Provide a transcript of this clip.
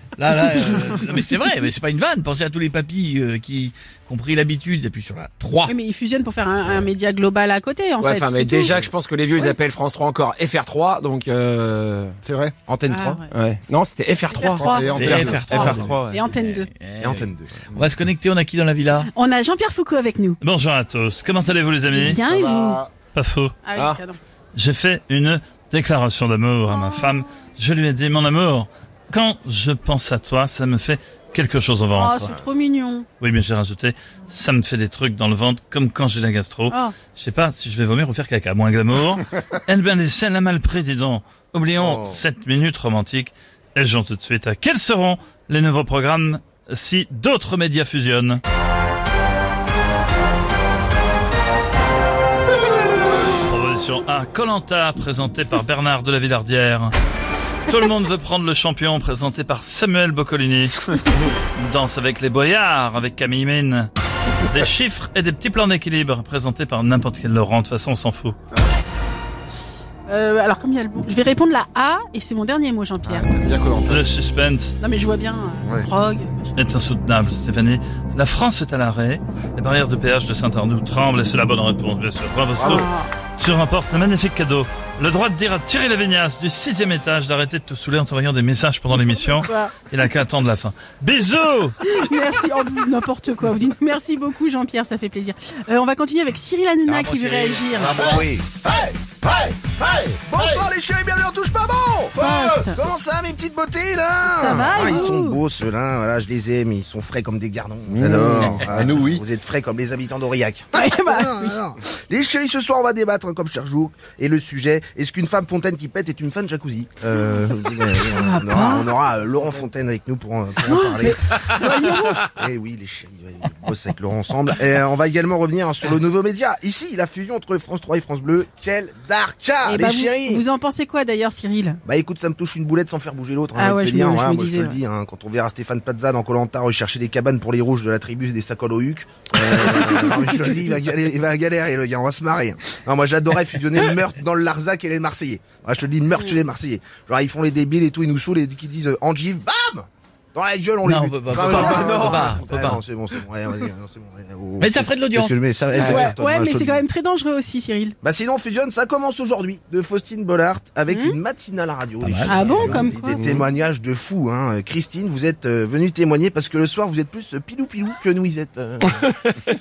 Là, là, euh, non, mais c'est vrai, mais c'est pas une vanne. Pensez à tous les papis euh, qui, qui ont pris l'habitude d'appuyer sur la 3. Oui, mais ils fusionnent pour faire un, un média global à côté, en Ah. ouais, fait. enfin, mais c'est déjà tout. que je pense que les vieux ils appellent France 3 encore FR3, donc euh... pense. C'est vrai. Antenne Ah, 3 ouais. ouais. Non, c'était FR3. FR3. Et C'est Antenne deux. FR3. FR3 ouais. Et Antenne 2. Eh et oui. Antenne 2. On va se connecter, on a qui dans la villa On a Jean-Pierre Foucault avec nous. Bonjour à tous, comment allez-vous les amis Bien, et vous Bah, Pas faux. Ah oui, Ah. pardon. J'ai fait une déclaration d'amour à ma femme. Je lui ai dit, mon amour, quand je pense à toi, ça me fait quelque chose au Oh, ventre. c'est trop mignon. Oui, mais j'ai rajouté, ça me fait des trucs dans le ventre, comme quand j'ai la gastro. Oh. Je sais pas si je vais vomir ou faire caca. Moins glamour. Elle ben, les elle a mal pris, dis donc. Oublions cette minute romantique. Et j'en tout de suite à quels seront les nouveaux programmes si d'autres médias fusionnent. Proposition 1, Colanta, présenté par Bernard de la Villardière. Tout le monde veut prendre le champion, présenté par Samuel Boccolini. Danse avec les boyards, avec Camille Mine. Des chiffres et des petits plans d'équilibre présentés par n'importe quel Laurent. De toute façon, on s'en fout. Euh, alors, comme il y a le bon. Je vais répondre la A, et c'est mon dernier mot, Jean-Pierre. Ah. t'aimes bien Koh-Lanta. Le suspense Non, mais je vois bien. euh, Ouais. Drogue. machin. est insoutenable, Stéphanie. La France est à l'arrêt. Les barrières de péage de Saint-Arnoux tremblent et c'est la bonne réponse, bien sûr. Bravo, Sto. Oh. Tu remportes un magnifique cadeau. Le droit de dire à Thierry Lavignas du sixième étage d'arrêter de te saouler en t'envoyant des messages pendant l'émission. Voilà. Il a qu'à attendre la fin. Bisous Merci, oh, vous- n'importe quoi. Vous dites merci beaucoup, Jean-Pierre, ça fait plaisir. Euh, on va continuer avec Cyril Hanouna qui veut réagir. Ah, Bonsoir les chéris, bienvenue en touche pas bon Poste. Comment ça mes petites beautés là Ça va, Ah, et Ils vous sont beaux ceux-là, voilà, je les aime, ils sont frais comme des gardons. Mmh. J'adore. à nous, oui. Vous êtes frais comme les habitants d'Aurillac. Ouais, bah, Non, non, non. Les chéris, ce soir on va débattre hein, comme chaque jour. Et le sujet, est-ce qu'une femme fontaine qui pète est une femme jacuzzi euh, Ah euh, bah. on, aura, on aura, euh, Laurent Fontaine avec nous pour, en- pour en parler. Eh oui, les chéris, ouais, on bosse avec Laurent ensemble. Et euh, on va également revenir sur le nouveau média. Ici, la fusion entre France 3 et France Bleu. Quel darka, eh Ah, les bah, chéris vous, vous en pensez quoi d'ailleurs, Cyril bah écoute, ça me touche une boulette sans faire bouger l'autre. hein, Ah je ouais, te je dis, me- je voilà, me moi, disais, je te le dis, hein, quand on verra Stéphane Plaza dans Colanta rechercher des cabanes pour les rouges de la tribu des Sacoles au Huc, euh, non, mais je te le dis, il va, galérer, il va galérer, le gars, on va se marrer. Non, moi j'adorais fusionner le meurtre dans le Larzac et les Marseillais. Voilà, je te le dis, meurtre chez les Marseillais. Genre ils font les débiles et tout, ils nous saoulent et dès qu'ils disent euh, Angive, bam Dans la gueule, on Non, les on bute. peut pas, Ah, on peut ouais, pas, on non, peut pas, ah, on peut non, pas. c'est bon, c'est bon, ouais, vas-y, non, c'est bon, ouais, oh, Mais ça ferait de l'audience. Qu'est-ce que je mets Ça- ça- Ouais, toi, ouais, moi, je mais te c'est le quand dis. même très dangereux aussi, Cyril. Bah sinon Fusion, ça commence aujourd'hui de Faustine Bollard avec une matinale à la radio. les mal. chiens. Hmm Ah bon, comme des, quoi Des témoignages de fous. Hein. Euh, Christine, vous êtes euh, venue témoigner parce que le soir vous êtes plus euh, pilou pilou que nous êtes. euh.